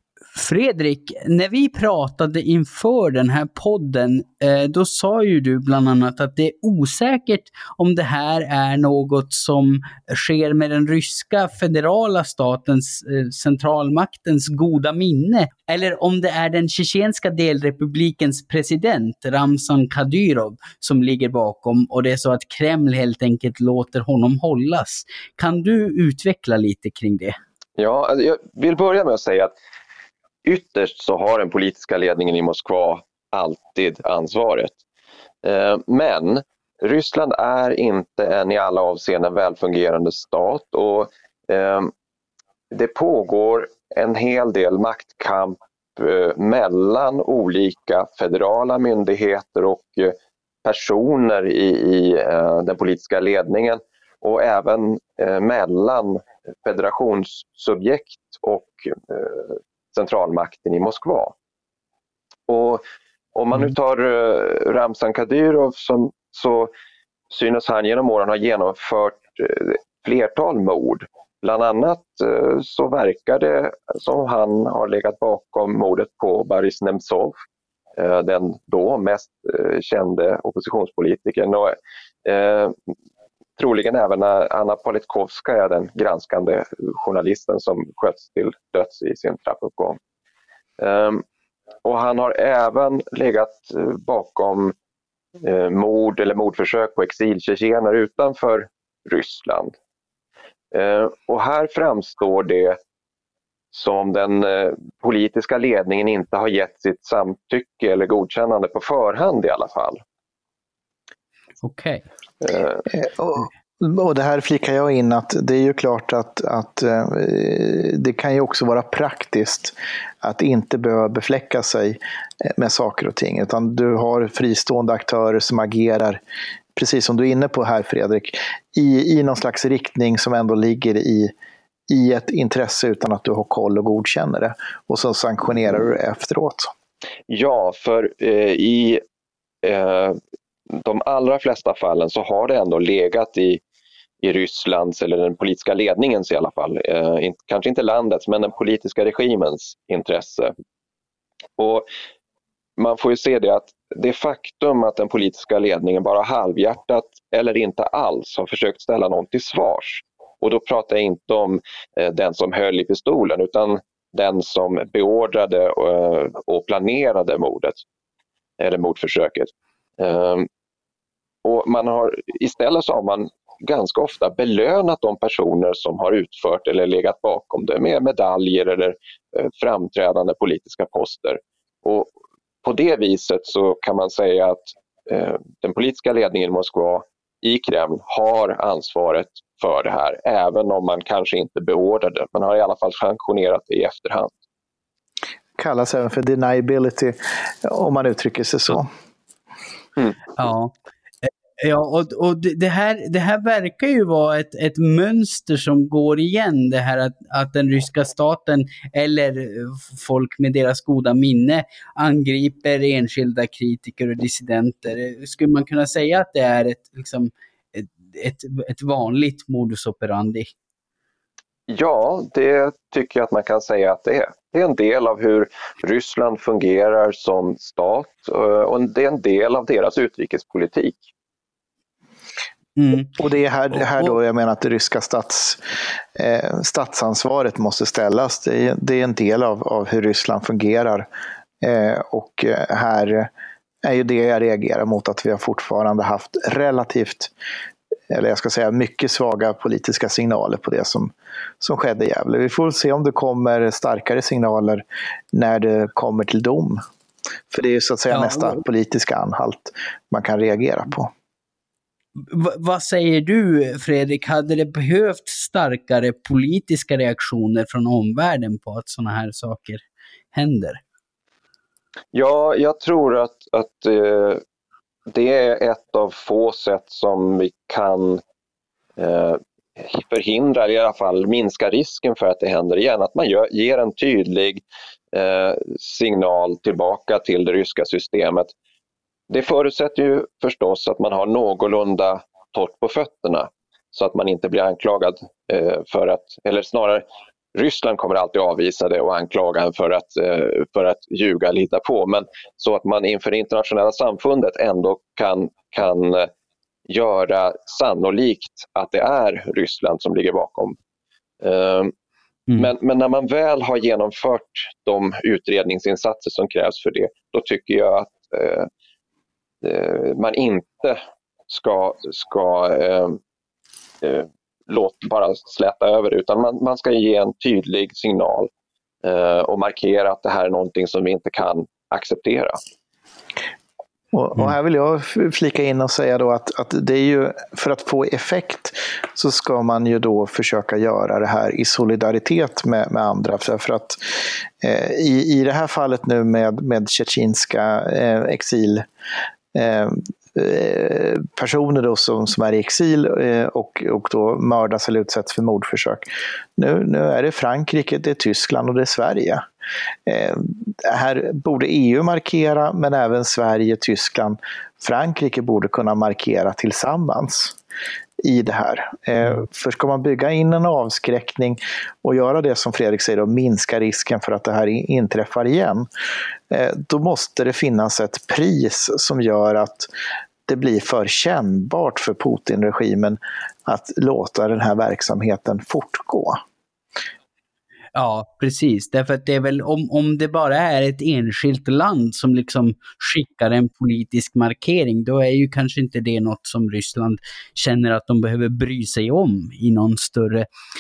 Fredrik, när vi pratade inför den här podden, eh, då sa ju du bland annat att det är osäkert om det här är något som sker med den ryska federala statens, eh, centralmaktens goda minne, eller om det är den tjetjenska delrepublikens president, Ramzan Kadyrov, som ligger bakom och det är så att Kreml helt enkelt låter honom hållas. Kan du utveckla lite kring det? Ja, alltså, jag vill börja med att säga att ytterst så har den politiska ledningen i Moskva alltid ansvaret. Eh, men Ryssland är inte en i alla avseenden välfungerande stat och eh, det pågår en hel del maktkamp eh, mellan olika federala myndigheter och personer i, i den politiska ledningen och även mellan federationssubjekt och centralmakten i Moskva. Och om man nu mm. tar uh, Ramzan Kadyrov som, så synes han genom åren ha genomfört uh, flertal mord. Bland annat uh, så verkar det som han har legat bakom mordet på Boris Nemtsov, den då mest kände oppositionspolitikern. Och, troligen även Anna Politkovskaja, den granskande journalisten som sköts till döds i sin trappuppgång. Ehm, och han har även legat eh, bakom eh, mord eller mordförsök på exiltjetjener utanför Ryssland. Ehm, och här framstår det som den eh, politiska ledningen inte har gett sitt samtycke eller godkännande på förhand i alla fall. Okej. Okay. Eh, och, och det här flikar jag in att det är ju klart att, att eh, det kan ju också vara praktiskt att inte behöva befläcka sig eh, med saker och ting, utan du har fristående aktörer som agerar precis som du är inne på här Fredrik, i, i någon slags riktning som ändå ligger i, i ett intresse utan att du har koll och godkänner det. Och så sanktionerar du det efteråt. Ja, för eh, i eh, de allra flesta fallen så har det ändå legat i, i Rysslands, eller den politiska ledningens i alla fall, eh, kanske inte landets, men den politiska regimens intresse. Och man får ju se det att det faktum att den politiska ledningen bara halvhjärtat eller inte alls har försökt ställa någon till svars. Och då pratar jag inte om eh, den som höll i pistolen utan den som beordrade och, och planerade mordet eller mordförsöket. Ehm, och man har, istället så har man ganska ofta belönat de personer som har utfört eller legat bakom det med medaljer eller eh, framträdande politiska poster. Och på det viset så kan man säga att eh, den politiska ledningen i Moskva i Kreml har ansvaret för det här, även om man kanske inte beordrade det. Man har i alla fall sanktionerat det i efterhand. Kallas även för deniability, om man uttrycker sig så. Mm. Ja, Ja, och, och det, här, det här verkar ju vara ett, ett mönster som går igen, det här att, att den ryska staten eller folk med deras goda minne angriper enskilda kritiker och dissidenter. Skulle man kunna säga att det är ett, liksom, ett, ett, ett vanligt modus operandi? Ja, det tycker jag att man kan säga att det är. Det är en del av hur Ryssland fungerar som stat eh, och det är en del av deras utrikespolitik. Mm. Och det är här, här då jag menar att det ryska stats, eh, statsansvaret måste ställas. Det är, det är en del av, av hur Ryssland fungerar. Eh, och eh, här är ju det jag reagerar mot, att vi har fortfarande haft relativt, eller jag ska säga mycket svaga politiska signaler på det som, som skedde i Gävle. Vi får se om det kommer starkare signaler när det kommer till dom. För det är så att säga ja. nästa politiska anhalt man kan reagera på vad säger du Fredrik, hade det behövt starkare politiska reaktioner från omvärlden på att sådana här saker händer? Ja, jag tror att, att eh, det är ett av få sätt som vi kan eh, förhindra, eller i alla fall minska risken för att det händer igen. Att man gör, ger en tydlig eh, signal tillbaka till det ryska systemet det förutsätter ju förstås att man har någorlunda torrt på fötterna så att man inte blir anklagad eh, för att, eller snarare Ryssland kommer alltid avvisa det och anklaga en för att, eh, för att ljuga eller hitta på. Men så att man inför det internationella samfundet ändå kan, kan eh, göra sannolikt att det är Ryssland som ligger bakom. Mm. Men, men, när man väl har genomfört de utredningsinsatser som krävs för det, då tycker jag att eh, Eh, man inte ska, ska eh, eh, låt bara släta över utan man, man ska ge en tydlig signal eh, och markera att det här är någonting som vi inte kan acceptera. Och, och, här vill jag flika in och säga då att, att det är ju för att få effekt så ska man ju då försöka göra det här i solidaritet med, med andra. För, för att eh, i, i det här fallet nu med, med tjetjenska eh, exil Eh, eh, personer då som, som är i exil eh, och, och då mördas eller utsätts för mordförsök. Nu, nu är det Frankrike, det är Tyskland och det är Sverige. Eh, här borde EU markera, men även Sverige, Tyskland, Frankrike borde kunna markera tillsammans i det här. Eh, för ska man bygga in en avskräckning och göra det som Fredrik säger, och minska risken för att det här inträffar igen, eh, då måste det finnas ett pris som gör att det blir för kännbart för Putin-regimen att låta den här verksamheten fortgå. Ja, precis. Därför att det är väl om, om det bara är ett enskilt land som liksom skickar en politisk markering, då är ju kanske inte det något som Ryssland känner att de behöver bry sig om i någon större